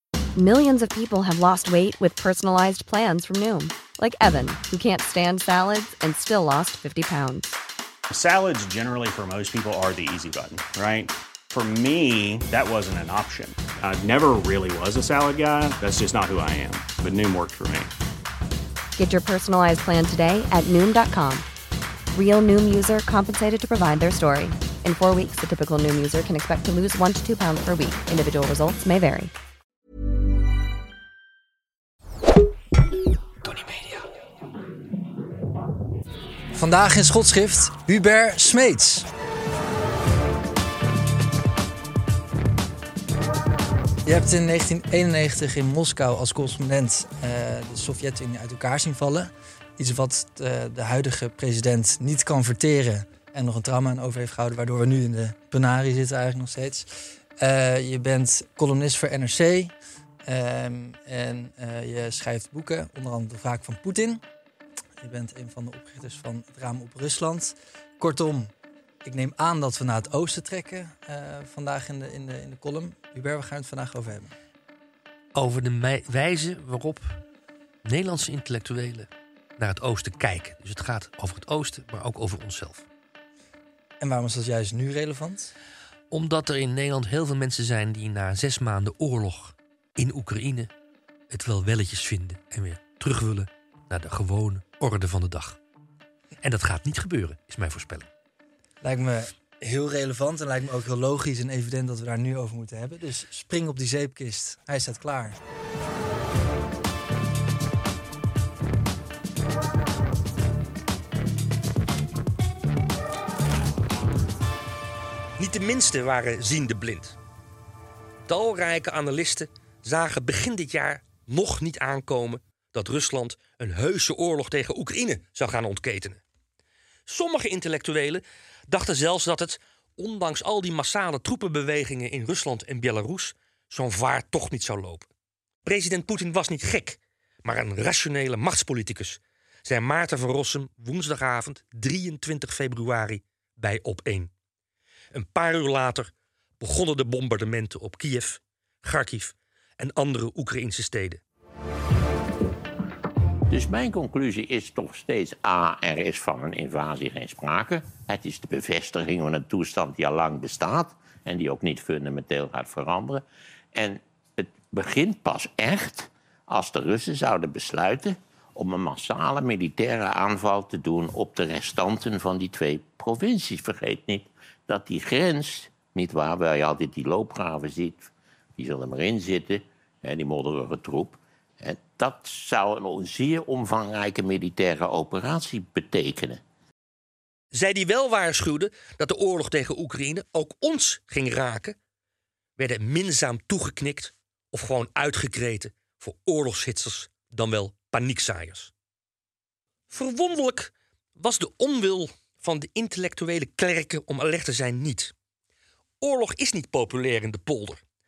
Millions of people have lost weight with personalized plans from Noom, like Evan, who can't stand salads and still lost 50 pounds. Salads, generally, for most people, are the easy button, right? For me, that wasn't an option. I never really was a salad guy. That's just not who I am. But Noom worked for me. Get your personalized plan today at Noom.com. Real Noom user compensated to provide their story. In four weeks, the typical Noom user can expect to lose one to two pounds per week. Individual results may vary. Vandaag in schotschrift Hubert Smeets. Je hebt in 1991 in Moskou als correspondent eh, de Sovjet-Unie uit elkaar zien vallen. Iets wat de, de huidige president niet kan verteren en nog een trauma aan over heeft gehouden, waardoor we nu in de penarie zitten eigenlijk nog steeds. Eh, je bent columnist voor NRC ehm, en eh, je schrijft boeken, onder andere De Wraak van Poetin. Je bent een van de oprichters van het Raam op Rusland. Kortom, ik neem aan dat we naar het oosten trekken eh, vandaag in de, in, de, in de column. Hubert, we gaan het vandaag over hebben. over de wijze waarop Nederlandse intellectuelen naar het oosten kijken. Dus het gaat over het oosten, maar ook over onszelf. En waarom is dat juist nu relevant? Omdat er in Nederland heel veel mensen zijn die na zes maanden oorlog in Oekraïne het wel welletjes vinden en weer terug willen naar de gewone orde van de dag. En dat gaat niet gebeuren, is mijn voorspelling. Lijkt me heel relevant en lijkt me ook heel logisch en evident dat we daar nu over moeten hebben. Dus spring op die zeepkist. Hij staat klaar. Niet de minste waren ziende blind. Talrijke analisten zagen begin dit jaar nog niet aankomen dat Rusland een heuse oorlog tegen Oekraïne zou gaan ontketenen. Sommige intellectuelen dachten zelfs dat het, ondanks al die massale troepenbewegingen in Rusland en Belarus, zo'n vaart toch niet zou lopen. President Poetin was niet gek, maar een rationele machtspoliticus, zei Maarten van Rossum woensdagavond 23 februari bij Op1. Een paar uur later begonnen de bombardementen op Kiev, Kharkiv en andere Oekraïnse steden. Dus mijn conclusie is toch steeds: A, er is van een invasie geen sprake. Het is de bevestiging van een toestand die al lang bestaat en die ook niet fundamenteel gaat veranderen. En het begint pas echt als de Russen zouden besluiten om een massale militaire aanval te doen op de restanten van die twee provincies. Vergeet niet dat die grens, niet waar, waar je altijd die loopgraven ziet, die zullen maar in zitten, hè, die modderige troep. En dat zou een zeer omvangrijke militaire operatie betekenen. Zij die wel waarschuwden dat de oorlog tegen Oekraïne ook ons ging raken, werden minzaam toegeknikt of gewoon uitgekreten voor oorlogshitsers dan wel paniekzaaiers. Verwonderlijk was de onwil van de intellectuele klerken om alert te zijn niet. Oorlog is niet populair in de polder.